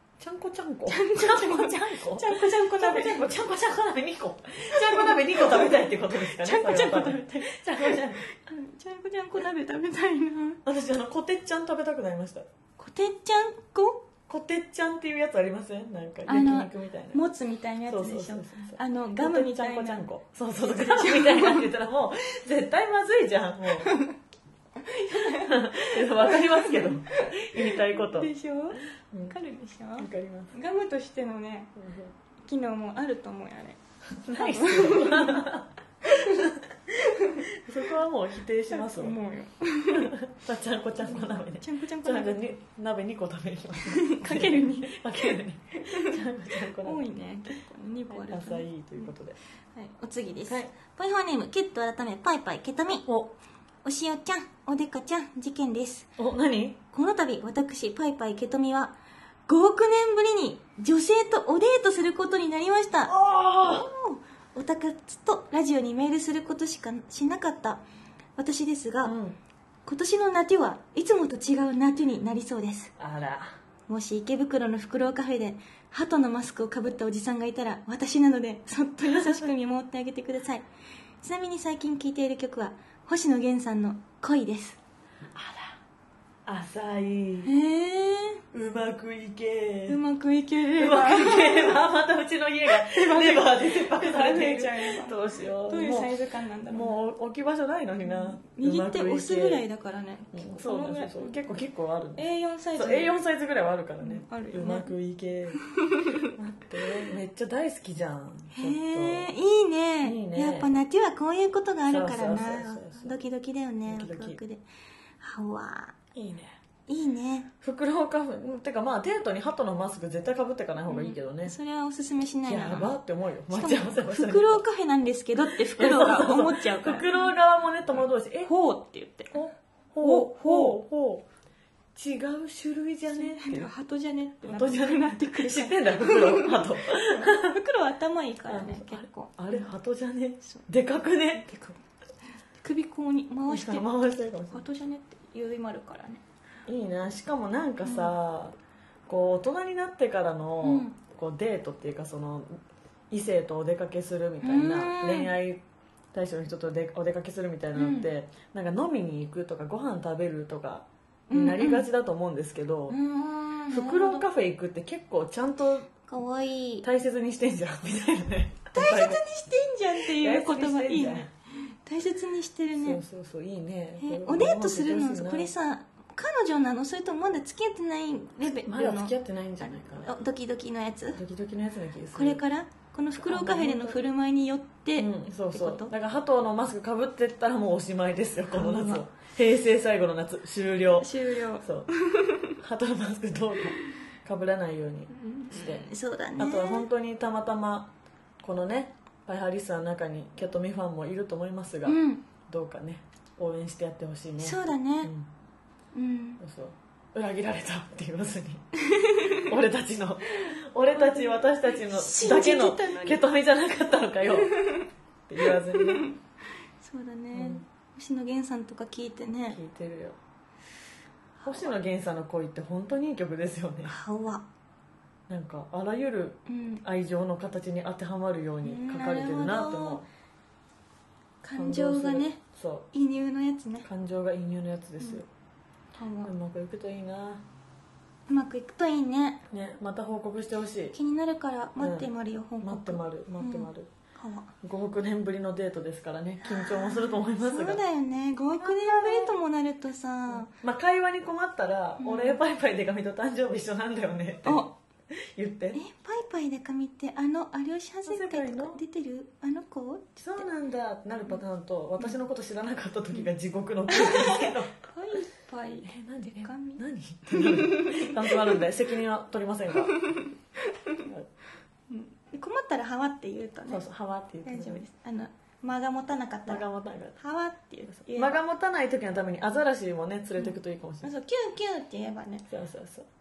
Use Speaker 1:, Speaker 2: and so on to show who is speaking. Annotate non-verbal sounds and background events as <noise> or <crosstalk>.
Speaker 1: ちゃんこちゃんこちゃんこちゃんこちゃんこちゃんこちゃんこ食べちゃんこちゃんこちゃんこ鍋2個ちゃんこ鍋2個食べたいってことですかね
Speaker 2: ちゃんこちゃんこ食べ
Speaker 1: たいちゃんこちゃんこ
Speaker 2: うんちゃんこちゃんこ鍋食べたいな
Speaker 1: 私あのこてっちゃん食べたくなりました
Speaker 2: こてっちゃんこ
Speaker 1: こてっちゃんっていうやつありませんなんか
Speaker 2: あ
Speaker 1: 焼
Speaker 2: の
Speaker 1: 肉みたいな
Speaker 2: もつみたいなや
Speaker 1: そう
Speaker 2: つ
Speaker 1: そ
Speaker 2: で
Speaker 1: う
Speaker 2: し
Speaker 1: そ
Speaker 2: ょ
Speaker 1: うそう
Speaker 2: あのガムみたい
Speaker 1: ち
Speaker 2: な
Speaker 1: ゃ
Speaker 2: ん
Speaker 1: こちゃんこそうそうそうガムみたいなって言ったらもう <laughs>
Speaker 2: <laughs>
Speaker 1: 絶対まずいじゃんもうわかりますけど言いたいことわ
Speaker 2: でしょわ
Speaker 1: うん
Speaker 2: かるでしょ
Speaker 1: かります
Speaker 2: ガムとしてのね機能もあると思うよあれ
Speaker 1: ないっすよ <laughs> そこはもう否定します
Speaker 2: と
Speaker 1: わ
Speaker 2: 思うよ
Speaker 1: まあちゃんこちゃんこ鍋ね
Speaker 2: ちゃんこちゃんこ
Speaker 1: ちゃんこ
Speaker 2: 鍋
Speaker 1: に鍋2個食べに行きます
Speaker 2: かけるに
Speaker 1: かけるねちゃんこちゃんこ
Speaker 2: 多
Speaker 1: 鍋
Speaker 2: いね結構ね2個ある
Speaker 1: 野
Speaker 2: とね
Speaker 1: 菜ということで
Speaker 2: はい、お次です、
Speaker 1: はい
Speaker 2: パイハーネームケット改めパイパイケタミ
Speaker 1: お
Speaker 2: おしおちゃんおでかちゃん事件です
Speaker 1: お何
Speaker 2: この度私パイパイケトミは5億年ぶりに女性とおデートすることになりました
Speaker 1: あ
Speaker 2: おたかつとラジオにメールすることしかしなかった私ですが、
Speaker 1: あうん
Speaker 2: 今年の夏はいつもと違う夏になりそうです
Speaker 1: あら
Speaker 2: もし池袋のフクロウカフェで鳩のマスクをかぶったおじさんがいたら私なのでそっと優しく見守ってあげてくださいちなみに最近聴いている曲は星野源さんの「恋」です
Speaker 1: 浅
Speaker 2: へ
Speaker 1: い
Speaker 2: え
Speaker 1: うまくいけ
Speaker 2: うまくいけれ
Speaker 1: う
Speaker 2: ば
Speaker 1: まくいければまたうちの家 <laughs> がレバーで切迫されている
Speaker 2: 切られちゃえば
Speaker 1: どうしよう
Speaker 2: ズ感なんだ
Speaker 1: もうもう置き場所ないのにな
Speaker 2: 右手押すぐらい
Speaker 1: だ
Speaker 2: だからね
Speaker 1: そうなんですよそう結構結構あるんです
Speaker 2: A4 サイズ
Speaker 1: そう A4 サイズぐらいはあるからね
Speaker 2: うんあるよね
Speaker 1: うまくい
Speaker 2: <laughs>
Speaker 1: け待ってめっちゃ大好きじゃんちょっ
Speaker 2: へ
Speaker 1: と
Speaker 2: えいいね
Speaker 1: いいね
Speaker 2: やっぱ夏はこういうことがあるからな
Speaker 1: そうそうそうそう
Speaker 2: ドキドキだよね
Speaker 1: ドキド
Speaker 2: ワ
Speaker 1: キ
Speaker 2: クワクではわ
Speaker 1: いいね
Speaker 2: いいね
Speaker 1: フクロウ花粉てかまあテントにハトのマスク絶対かぶっていかない方がいいけどね、
Speaker 2: それはおすすめしない
Speaker 1: やば
Speaker 2: な
Speaker 1: って思うよ
Speaker 2: し
Speaker 1: 待ち合わせ
Speaker 2: かも
Speaker 1: をす
Speaker 2: フ
Speaker 1: る
Speaker 2: クロウカフェなんですけどってフクロウが思っちゃうか
Speaker 1: <laughs> フ
Speaker 2: ら
Speaker 1: クロウ側もね戸惑うしえ
Speaker 2: ほうって言って
Speaker 1: ほ
Speaker 2: ほ
Speaker 1: ほ
Speaker 2: ほ
Speaker 1: ほほ違う種類じゃねっていう
Speaker 2: ハトじゃねってな
Speaker 1: ハトじゃね
Speaker 2: なってくるか
Speaker 1: 知
Speaker 2: ら
Speaker 1: ってんだよフクロウハト
Speaker 2: フクロウ頭いいからね
Speaker 1: うん
Speaker 2: 結構
Speaker 1: あれハトじゃね
Speaker 2: そう
Speaker 1: でかくね
Speaker 2: でかい首こうに回してハ
Speaker 1: 回してるかもしれ
Speaker 2: トじゃねって言いまるからね
Speaker 1: ないいいなしかもなんかさ、こう大人になってからの、
Speaker 2: うん
Speaker 1: こうデートっていうかその異性とお出かけするみたいな、
Speaker 2: うん
Speaker 1: 恋愛対象の人とでお出かけするみたいなのって、なんか飲みに行くとかご飯食べるとかになりがちだと思うんですけど、
Speaker 2: うーん
Speaker 1: フクロウカフェ行くって結構ちゃんと
Speaker 2: かわいい
Speaker 1: 大切にしてんじゃんみたいなね
Speaker 2: 大切にしてんじゃんっていう
Speaker 1: 大切
Speaker 2: 言
Speaker 1: に
Speaker 2: 葉
Speaker 1: してん
Speaker 2: いい
Speaker 1: じゃん
Speaker 2: ね大切にしてるね
Speaker 1: そうそうそういいね
Speaker 2: えおデートするの
Speaker 1: こ
Speaker 2: これさ彼女なのそれともまだ付き合ってないレベルの
Speaker 1: まだ付き合ってないんじゃないかな
Speaker 2: おドキドキのやつ
Speaker 1: ドキドキのやつな気がする
Speaker 2: これからこのフクロウカフェでの振る舞いによって、
Speaker 1: うん、そうそ
Speaker 2: っ
Speaker 1: う
Speaker 2: てこと
Speaker 1: だからハトのマスクかぶってったらもうおしまいですよこの夏
Speaker 2: う
Speaker 1: は
Speaker 2: わ
Speaker 1: 平成最後の夏終了
Speaker 2: 終了
Speaker 1: そうハトのマスクどうかかぶらないようにして、
Speaker 2: そうだね
Speaker 1: あとは本当にたまたまこのねパイハーリスナーの中にキャットミファンもいると思いますが、
Speaker 2: うん
Speaker 1: どうかね応援してやってほしいね
Speaker 2: そうだね
Speaker 1: ん
Speaker 2: うん、
Speaker 1: そうそう裏切られたって言わずに <laughs> 俺たちの俺たち私たちのだけの
Speaker 2: 信じてたのに
Speaker 1: 受け止めじゃなかったのかよって言わずにね
Speaker 2: そうだね、
Speaker 1: うん
Speaker 2: 星野源さんとか聞いてね
Speaker 1: 聞いてるよ星野源さんの恋って本当にいい曲ですよね
Speaker 2: 歯は
Speaker 1: なんかあらゆる
Speaker 2: うん
Speaker 1: 愛情の形に当てはまるように書かれてるな
Speaker 2: な
Speaker 1: と
Speaker 2: る
Speaker 1: 思
Speaker 2: ほ
Speaker 1: う
Speaker 2: 感情が
Speaker 1: 感動す
Speaker 2: ね
Speaker 1: るそ
Speaker 2: 移入のやつね
Speaker 1: う感情が移入のやつですよ、
Speaker 2: 歯
Speaker 1: う
Speaker 2: は
Speaker 1: まくいくといいな
Speaker 2: うまくいくといいね
Speaker 1: ねまた報告してほしい
Speaker 2: 気になるから待ってまるよ、報告
Speaker 1: 待ってまる待ってまる、
Speaker 2: 歯は
Speaker 1: 5億年ぶりのデートですからね緊張もすると思いま
Speaker 2: そ
Speaker 1: す
Speaker 2: う
Speaker 1: が
Speaker 2: だよね5億年ぶりともなるとさ、
Speaker 1: まあ、会話に困ったら「
Speaker 2: うん
Speaker 1: 俺パイパイでかみと誕生日一緒なんだよね」って
Speaker 2: お
Speaker 1: 言って
Speaker 2: えパイパイでかみってあの有吉反省会とか出てるあの子
Speaker 1: 「そうなんだ」ってなるパターンと私のこと知らなかった時が地獄の空気ですけど
Speaker 2: パイパイ
Speaker 1: <laughs> え何え
Speaker 2: でかみ
Speaker 1: 何 <laughs> ってなる感想あるんで責任は取りま <laughs> せんが
Speaker 2: うん困ったら「はわ」って言うとね
Speaker 1: そうそう「はわ」って言
Speaker 2: 大
Speaker 1: って
Speaker 2: 丈夫
Speaker 1: ね
Speaker 2: ですあの間が持たなかった
Speaker 1: 間
Speaker 2: ら
Speaker 1: が
Speaker 2: 「
Speaker 1: 持たない
Speaker 2: はわ」って言う言えば
Speaker 1: 間が持たない時のためにアザラシもね連れていくといいかもしれ
Speaker 2: あ
Speaker 1: ない、
Speaker 2: そうキュンキュンって言えばね
Speaker 1: そうそうそう